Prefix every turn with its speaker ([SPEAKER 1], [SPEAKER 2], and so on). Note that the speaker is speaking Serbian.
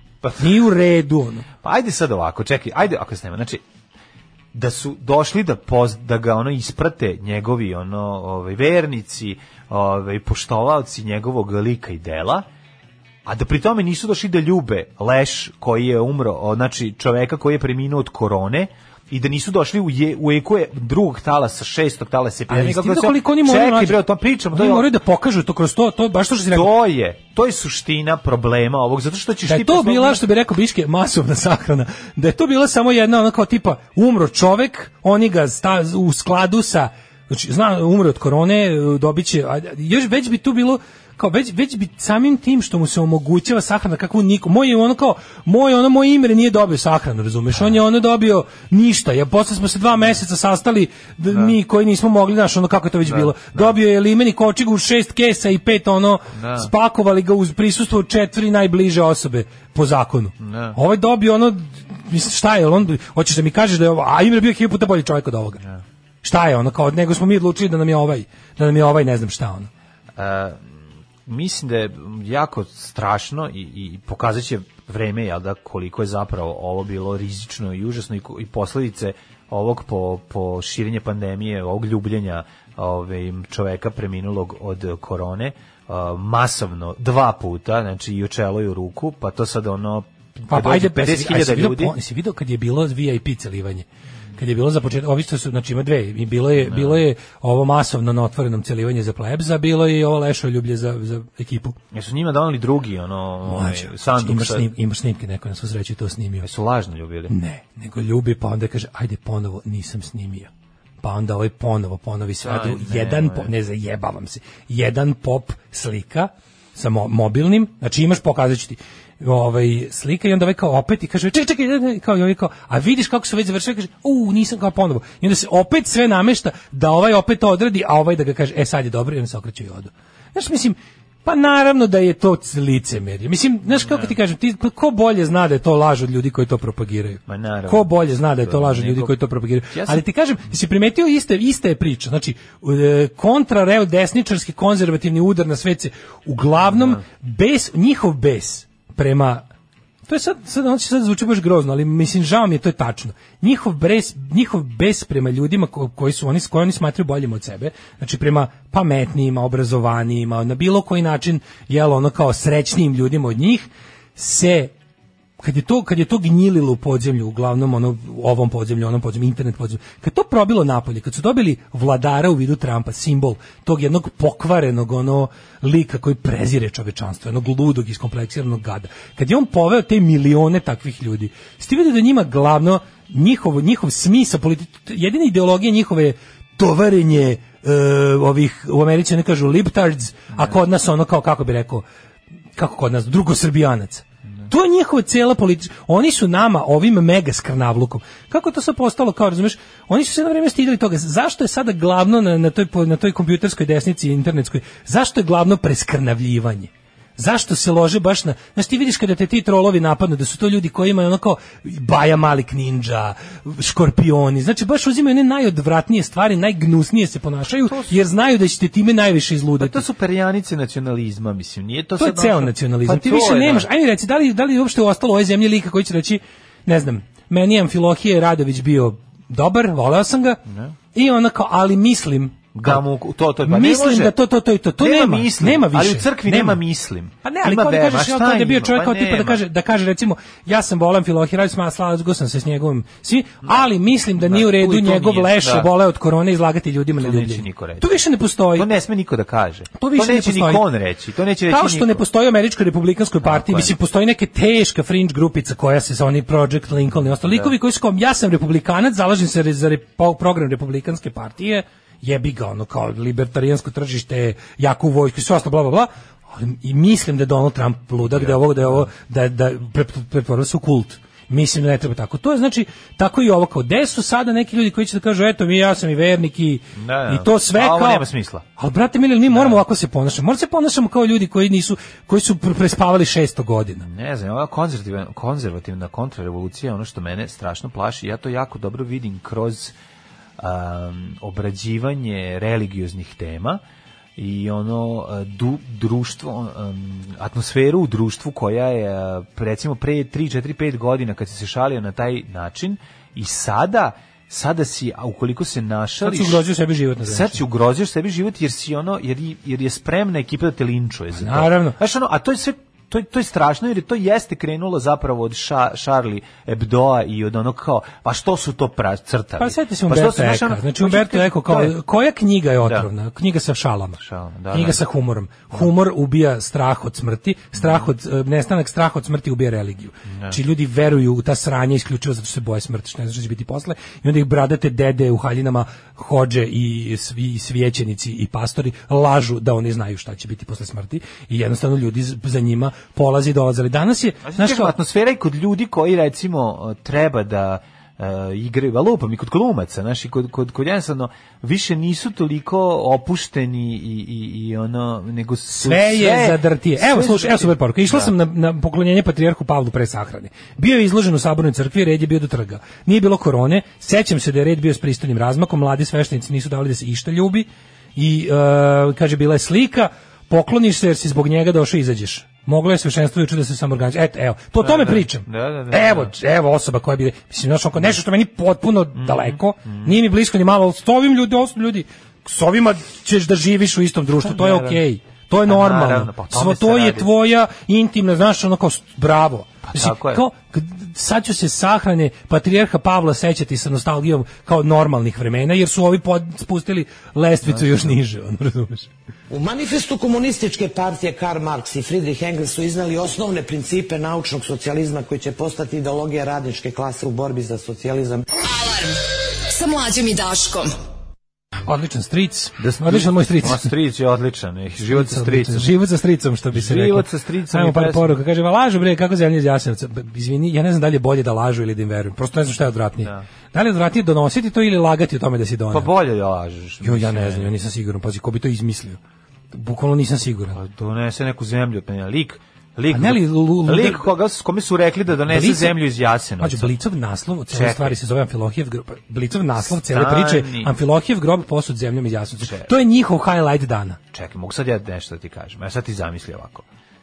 [SPEAKER 1] Pa-
[SPEAKER 2] nije u redu ono
[SPEAKER 1] Pa ajde sad ovako, čekaj, ajde ako snema, znači da su došli da poz, da ga ono isprate njegovi ono ovaj vernici, ovaj poštovaoci njegovog lika i dela. A da pri tome nisu došli da ljube leš koji je umro, o, znači čoveka koji je preminuo od korone i da nisu došli u je u ekoje drugog talasa, šestog talasa epidemije.
[SPEAKER 2] Ali
[SPEAKER 1] kako
[SPEAKER 2] kako
[SPEAKER 1] se-
[SPEAKER 2] koliko oni moraju
[SPEAKER 1] Čekaj
[SPEAKER 2] naći?
[SPEAKER 1] bre, o tom pričamo, to
[SPEAKER 2] Oni
[SPEAKER 1] je
[SPEAKER 2] moraju da pokažu to kroz to, to je baš to što si rekao.
[SPEAKER 1] to je, to je suština problema ovog, zato što ćeš
[SPEAKER 2] Da
[SPEAKER 1] ti
[SPEAKER 2] je to
[SPEAKER 1] poslovno-
[SPEAKER 2] bila, što bi rekao Biške, masovna sahrana. Da je to bila samo jedna ona kao tipa umro čovek, oni ga sta, u skladu sa znači zna umre od korone, dobit će, a još već bi tu bilo kao već, već bi samim tim što mu se omogućava sahrana kakvu niko moj je ono kao moj ono moj Imre nije dobio sahranu razumeš on je ono dobio ništa ja posle smo se dva meseca sastali d- mi koji nismo mogli znaš ono kako je to već bilo dobio je limeni kočigu šest kesa i pet ono
[SPEAKER 1] Da.
[SPEAKER 2] spa- pakovali ga uz prisustvo četiri najbliže osobe po zakonu.
[SPEAKER 1] Ne.
[SPEAKER 2] Ovaj dobio ono mislim šta je, jel on hoćeš da mi kažeš da je ovo, a Imre bio hiljadu puta bolji čovjek od ovoga. Šta je ono kao nego smo mi odlučili da nam je ovaj, da nam je ovaj ne znam šta ono.
[SPEAKER 1] E, mislim da je jako strašno i, i pokazat će vreme jel da, koliko je zapravo ovo bilo rizično i užasno i, ko- i posledice ovog po, po širenje pandemije, ovog ljubljenja ove, čoveka preminulog od korone, a, masovno dva puta, znači i u čelo i u ruku, pa to sad ono
[SPEAKER 2] Pa
[SPEAKER 1] kad dođe
[SPEAKER 2] ajde
[SPEAKER 1] 50.000 ljudi.
[SPEAKER 2] Se video kad je bilo VIP celivanje. Kad je bilo za početak, ovi što su, znači ima dve, i bilo je, bilo je ovo masovno na otvorenom celivanje za plebza, bilo je i ovo lešo ljublje za, za ekipu.
[SPEAKER 1] Jesu njima donali drugi ono, ovaj,
[SPEAKER 2] Mlađo,
[SPEAKER 1] sanduk
[SPEAKER 2] znači, imaš, Mm,
[SPEAKER 1] sa...
[SPEAKER 2] snim, imaš snimke, neko je na svu sreću to snimio.
[SPEAKER 1] Jesu lažno ljubili?
[SPEAKER 2] Ne, nego ljubi pa onda kaže ajde ponovo nisam snimio. Pa onda ovaj ponovo ponovi sve.
[SPEAKER 1] Aj,
[SPEAKER 2] Ajde,
[SPEAKER 1] nemoj.
[SPEAKER 2] jedan po, ne zajebavam se. Jedan pop slika sa mo- mobilnim, znači imaš pokazat ću ti ovaj, slika i onda ovaj kao opet i kaže, čekaj, čekaj, ne, ne, kao i ovaj kao, a vidiš kako su već završili, kaže, u, nisam kao ponovo. I onda se opet sve namešta da ovaj opet to odradi, a ovaj da ga kaže, e sad je dobro, i onda se okreću i odu. Znaš, mislim, Pa naravno da je to licemerje. Mislim, znaš kako ti kažem, ti, pa ko bolje zna da je to laž od ljudi koji to propagiraju?
[SPEAKER 1] Ma naravno.
[SPEAKER 2] Ko bolje zna da je to laž od ljudi
[SPEAKER 1] Neko-
[SPEAKER 2] koji to propagiraju?
[SPEAKER 1] Ja sam-
[SPEAKER 2] Ali ti kažem, jesi primetio iste, ista je priča. Znači, e, kontra reo desničarski konzervativni udar na svece. Uglavnom, bes, njihov bes prema To je sad, sad, on će sad zvuči baš grozno, ali mislim, žao mi je, to je tačno. Njihov bes, njihov bes prema ljudima ko- koji su oni, s- koje oni smatraju boljim od sebe, znači prema pametnijima, obrazovanijima, na bilo koji način, jel, ono kao srećnijim ljudima od njih, se kad je to kad je to gnjililo u podzemlju uglavnom ono u ovom podzemlju onom podzemlju internet podzemlju kad to probilo napolje kad su dobili vladara u vidu Trumpa simbol tog jednog pokvarenog ono lika koji prezire čovečanstvo jednog ludog iskompleksiranog gada kad je on poveo te milione takvih ljudi ste videli da njima glavno njihov njihov smisao politi- jedina ideologija njihove je tovarenje e, ovih u Americi oni kažu libtards a kod nas ono kao kako bi rekao kako kod nas drugosrbijanac To je njihova cela politička. Oni su nama ovim mega skrnavlukom. Kako je to sad postalo kao, razumeš? Oni su se na vreme stidili toga. Zašto je sada glavno na, na toj po- na toj kompjuterskoj desnici i internetskoj? Zašto je glavno preskrnavljivanje? Zašto se lože baš na... Znaš, ti vidiš kada te ti trolovi napadnu, da su to ljudi koji imaju ono kao Baja Malik Ninja, Škorpioni, znači baš uzimaju one najodvratnije stvari, najgnusnije se ponašaju, jer znaju da ćete time najviše
[SPEAKER 1] Pa
[SPEAKER 2] izludati.
[SPEAKER 1] to su perjanice nacionalizma, mislim, nije to,
[SPEAKER 2] To je
[SPEAKER 1] sad
[SPEAKER 2] ceo
[SPEAKER 1] ono-
[SPEAKER 2] nacionalizam.
[SPEAKER 1] Pa
[SPEAKER 2] ti
[SPEAKER 1] to
[SPEAKER 2] više
[SPEAKER 1] je, da.
[SPEAKER 2] nemaš. Ajde reci, da li, da li je uopšte ostalo u ovoj zemlji lika koji će reći, ne znam, meni je Amfilohije Radović bio dobar, voleo sam ga, i onako, ali mislim,
[SPEAKER 1] Da mu, to, to, pa ne
[SPEAKER 2] mislim
[SPEAKER 1] može.
[SPEAKER 2] da to, to, to i to. To nema,
[SPEAKER 1] mislim,
[SPEAKER 2] nema više.
[SPEAKER 1] Ali u crkvi nema, mislim.
[SPEAKER 2] Pa ne, ali
[SPEAKER 1] Ima
[SPEAKER 2] kao da
[SPEAKER 1] vema,
[SPEAKER 2] kažeš, ja
[SPEAKER 1] šta
[SPEAKER 2] kao da je bio
[SPEAKER 1] ima?
[SPEAKER 2] čovjek
[SPEAKER 1] Pa
[SPEAKER 2] kao tipa da
[SPEAKER 1] nema.
[SPEAKER 2] kaže, da kaže recimo, ja sam voleo Amfilohije Radović, ma slao sam se s njegovim, svi, ali mislim da nije u
[SPEAKER 1] tu i
[SPEAKER 2] redu
[SPEAKER 1] to
[SPEAKER 2] njegov
[SPEAKER 1] nije,
[SPEAKER 2] leš
[SPEAKER 1] da.
[SPEAKER 2] bole od korone izlagati ljudima na
[SPEAKER 1] neće
[SPEAKER 2] ljubljenje.
[SPEAKER 1] niko reći.
[SPEAKER 2] To više ne postoji.
[SPEAKER 1] To ne sme niko da kaže.
[SPEAKER 2] To više
[SPEAKER 1] neće
[SPEAKER 2] ne postoji.
[SPEAKER 1] ni kon reći. To neće reći
[SPEAKER 2] Kao što
[SPEAKER 1] niko.
[SPEAKER 2] ne postoji u američkoj republikanskoj partiji,
[SPEAKER 1] je.
[SPEAKER 2] mislim postoji neke teška fringe grupica koja se sa oni Project Lincoln i ostalo. Likovi koji su kao ja sam republikanac, zalažem se re- za re- po- program republikanske partije, jebi ga ono kao libertarijansko tržište, jaku vojsku i sve ostalo bla bla bla. Ali i mislim da je Donald Trump ludak, da je ovo da je ovo da da pre- pretvorilo se u kult. Mislim da ne treba tako. To je znači tako i ovo kao gde su sada neki ljudi koji će da kažu eto mi ja sam i vernik i,
[SPEAKER 1] Da, da.
[SPEAKER 2] i to sve
[SPEAKER 1] A ovo
[SPEAKER 2] kao
[SPEAKER 1] nema smisla.
[SPEAKER 2] ali brate mili, mi moramo ovako se ponašamo. Moramo se ponašamo kao ljudi koji nisu koji su pr- prespavali 600 godina.
[SPEAKER 1] Ne znam, ova konzervativna, konzervativna kontrarevolucija je ono što mene strašno plaši. Ja to jako dobro vidim kroz um, obrađivanje religioznih tema i ono e, du, društvo um, atmosferu u društvu koja je e, recimo pre 3 4 5 godina kad si se šalio na taj način i sada sada si a ukoliko se
[SPEAKER 2] Sad
[SPEAKER 1] našališ
[SPEAKER 2] su ugrozio sebi život na
[SPEAKER 1] sad
[SPEAKER 2] zemlji.
[SPEAKER 1] si ugrozio sebi život jer si ono jer, i- jer je spremna ekipa da te linčuje za to.
[SPEAKER 2] Naravno.
[SPEAKER 1] Znaš, ono, a to je sve to, je- to je strašno jer to jeste krenulo zapravo od ša, Charlie Hebdoa i od onog kao, pa što su to pra, crtali?
[SPEAKER 2] Pa sjetite se
[SPEAKER 1] što
[SPEAKER 2] Umberto
[SPEAKER 1] su, znaš,
[SPEAKER 2] Eka.
[SPEAKER 1] ono,
[SPEAKER 2] Znači
[SPEAKER 1] hoću ti
[SPEAKER 2] Umberto
[SPEAKER 1] kažem,
[SPEAKER 2] Eko
[SPEAKER 1] to je-
[SPEAKER 2] kao koja knjiga je otrovna? Knjiga sa šalama.
[SPEAKER 1] Šalama, da,
[SPEAKER 2] knjiga
[SPEAKER 1] da.
[SPEAKER 2] sa humorom. Humor ubija strah od smrti, strah od e, nestanak straha od smrti ubija religiju. Znači ljudi veruju u ta sranja isključivo zato što se boje smrti, što ne znači će biti posle. I onda ih bradate dede u haljinama hođe i svi i svijećenici i pastori lažu da oni znaju šta će biti posle smrti i jednostavno ljudi z- za njima polazi i dolaze. Ali danas je
[SPEAKER 1] A znaš
[SPEAKER 2] znaš
[SPEAKER 1] kažem,
[SPEAKER 2] kao
[SPEAKER 1] atmosfera i kod ljudi koji recimo treba da e, igraju, a lupam i kod glumaca, znaš, i kod, kod, kod jednostavno više nisu toliko opušteni i, i, i ono, nego su
[SPEAKER 2] sve je zadrtije. Evo,
[SPEAKER 1] sve
[SPEAKER 2] slušaj, evo
[SPEAKER 1] zadrtije.
[SPEAKER 2] super poruka. Išla sam na, na poklonjenje patrijarhu Pavlu pre sahrane. Bio je izložen u sabornoj crkvi, red je bio do trga. Nije bilo korone, sećam se da je red bio s pristojnim razmakom, mladi sveštenici nisu davali da se išta ljubi i e, kaže bila je slika, pokloniš se jer si zbog njega došao i izađeš. Moglo je sveštenstvo juče da se samo organizuje. Eto, evo, to o tome
[SPEAKER 1] da.
[SPEAKER 2] pričam.
[SPEAKER 1] Da, da, da, Mm,
[SPEAKER 2] evo, evo osoba koja bi, mislim, znaš, oko nešto što meni potpuno daleko, nije mi blisko ni malo, ali s ovim ljudi, osam ljudi, s ovima ćeš da živiš u istom društvu, to je
[SPEAKER 1] naravno.
[SPEAKER 2] okej. To je
[SPEAKER 1] Pa
[SPEAKER 2] normalno.
[SPEAKER 1] naravno, pa o tome
[SPEAKER 2] Svo
[SPEAKER 1] se
[SPEAKER 2] to je
[SPEAKER 1] radi. Pa
[SPEAKER 2] tvoja intimna, znaš, ono kao s- bravo.
[SPEAKER 1] tako je.
[SPEAKER 2] kao, k- sad ću se sahrane patrijarha Pavla sećati sa nostalgijom kao normalnih vremena, jer su ovi pod, spustili lestvicu još niže, ono, razumeš?
[SPEAKER 3] U manifestu komunističke partije Karl Marx i Friedrich Engels su iznali osnovne principe naučnog socijalizma koji će postati ideologija radničke klase u borbi za socijalizam.
[SPEAKER 4] Alarm sa mlađom i Daškom.
[SPEAKER 2] Odličan stric.
[SPEAKER 1] Da sam-
[SPEAKER 2] Odličan moj stric.
[SPEAKER 1] Ma, stric je odličan. eh, Život sa stricom.
[SPEAKER 2] Život sa stricom, što bi se reklo.
[SPEAKER 1] Život sa stricom
[SPEAKER 2] Ajmo
[SPEAKER 1] i
[SPEAKER 2] par
[SPEAKER 1] pesma.
[SPEAKER 2] poruka. Kaže, va lažu bre, kako zemlje iz Jasenovca. B- Izvini, ja ne znam da li je bolje da lažu ili da im verujem. Prosto ne znam šta je odvratnije. Da, li je odvratnije donositi to ili lagati o tome da si donao?
[SPEAKER 1] Pa bolje da lažeš.
[SPEAKER 2] Jo, ja ne znam, ja nisam siguran, pazi, ko bi to izmislio? Bukvalno nisam siguran.
[SPEAKER 1] Pa Donese neku zemlju od mene. Lik, lik,
[SPEAKER 2] A ne li lu- lu-
[SPEAKER 1] lik koga, s kome su rekli da donese
[SPEAKER 2] Blica-
[SPEAKER 1] zemlju iz
[SPEAKER 2] Mađo,
[SPEAKER 1] Jasenovca.
[SPEAKER 2] Blicov naslov od cele
[SPEAKER 1] Čekaj.
[SPEAKER 2] stvari se zove Amfilohijev grob. Blicov naslov cele
[SPEAKER 1] Stani.
[SPEAKER 2] priče, Amfilohijev grob posud zemljom i jasnicom.
[SPEAKER 1] Čekaj.
[SPEAKER 2] To je njihov highlight dana.
[SPEAKER 1] Čekaj, mogu sad ja nešto da ti kažem. Ja sad ti zamisli ovako.